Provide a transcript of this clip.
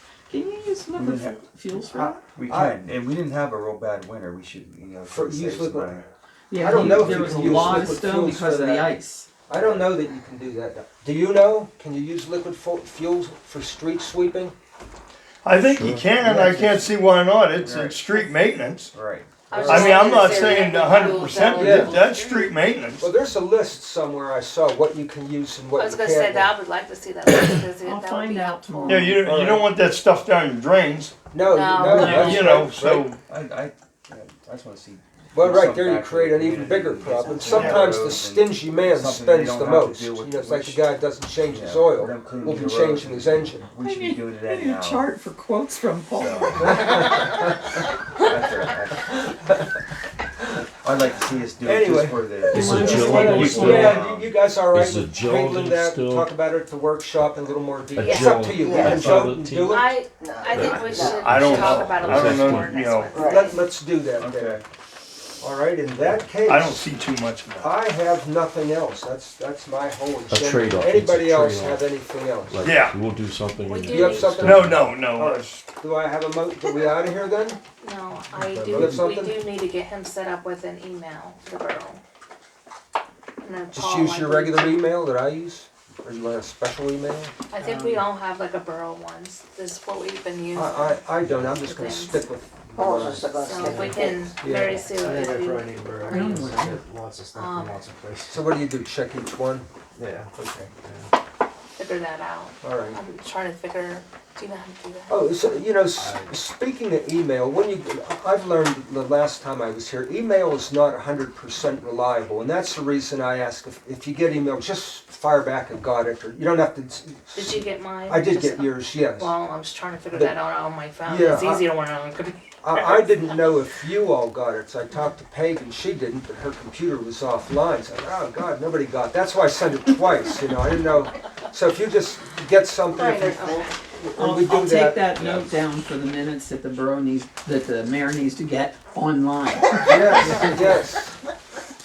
guys never We fu- have- feels right? We I- can, and we didn't have a real bad winter. We should, you know, For- save use some liquid- money. Yeah, I don't he- know if there you was a can use lot of liquid stone fuels because for of the that. ice. I don't know that you can do that. Do you know? Can you use liquid fu- fuels for street sweeping? I think you can, I can't see why not, it's, Right. it's street maintenance. Right. I mean, I'm not saying a hundred percent, but that- that's street maintenance. Well, there's a list somewhere I saw what you can use and what I was you gonna can't. say use. that, I would like to see that. because it- I'll that would find be out helpful. tomorrow. Yeah, you, you don't want that stuff down your drains, No, you- No, no, no. that's you know, right, so. right. I, I, I just want to see. Well, right something there, you back to create the an even community. bigger problem. Something down Sometimes road the and- stingy man something they spends don't the have to most. deal You with, know, it's like the which- guy that doesn't change his Yeah, oil, them cleaning will be the road. changing his engine. We should I be need, doing I that need now. a chart for quotes from Paul. That's right. I'd like to see us do it Anyway. just for the. It's a Just Jill let and us- Jill. Yeah, you- you guys all right Is with it Jill handling do that? still? Talk about it at the workshop in a little more detail. Yeah. It's up to you. We can Yeah. joke and Yeah. do it. I, I think we should I don't know. talk about it I a don't know, little more you next know. Wednesday. Let, let's do that Okay. then. All right, in that case. I don't see too much of that. I have nothing else. That's, that's my whole agenda. trade-off. Anybody It's a else trade-off. have anything else? Like, Yeah. We'll do something. We and- do You have something? No, no, no, All right. Do I have a mo, are we out of here then? No, I But do, look we something. do need to get him set up with an email, the borough. And then Just Paul, use I your think- regular email that I use? Or you want a special email? I think we all have like a borough ones, this is what we've been I, using. I, I don't. I'm just gonna stick with. Oh, it's what just I- like us. So if we can Yeah. very soon, if we- Lots of stuff Um, from lots of places. So what do you do? Check each one? Yeah. Okay, figure that out. all right. I'm trying to figure, do you know how to do that? Oh, so, you know, s- speaking of email, when you, I've learned the last time I was here, email is not hundred percent reliable, and that's the reason I ask if, if you get email, just fire back and got it, or you don't have to. s- Did you get mine? I did Just- get yours, yes. I, Well, I'm just trying to figure But- that out on my phone, Yeah, it's I- easier when I'm on the computer. I didn't know if you all got it, so I talked to Peg and she didn't, but her computer was offline, so, I thought, oh, God, nobody got, it." that's why I sent it twice, you know, I didn't know. So if you just get something, if you- when I'll, we do I'll take that, that note down for the minutes that the borough needs, that the mayor needs to get online. yes, yes.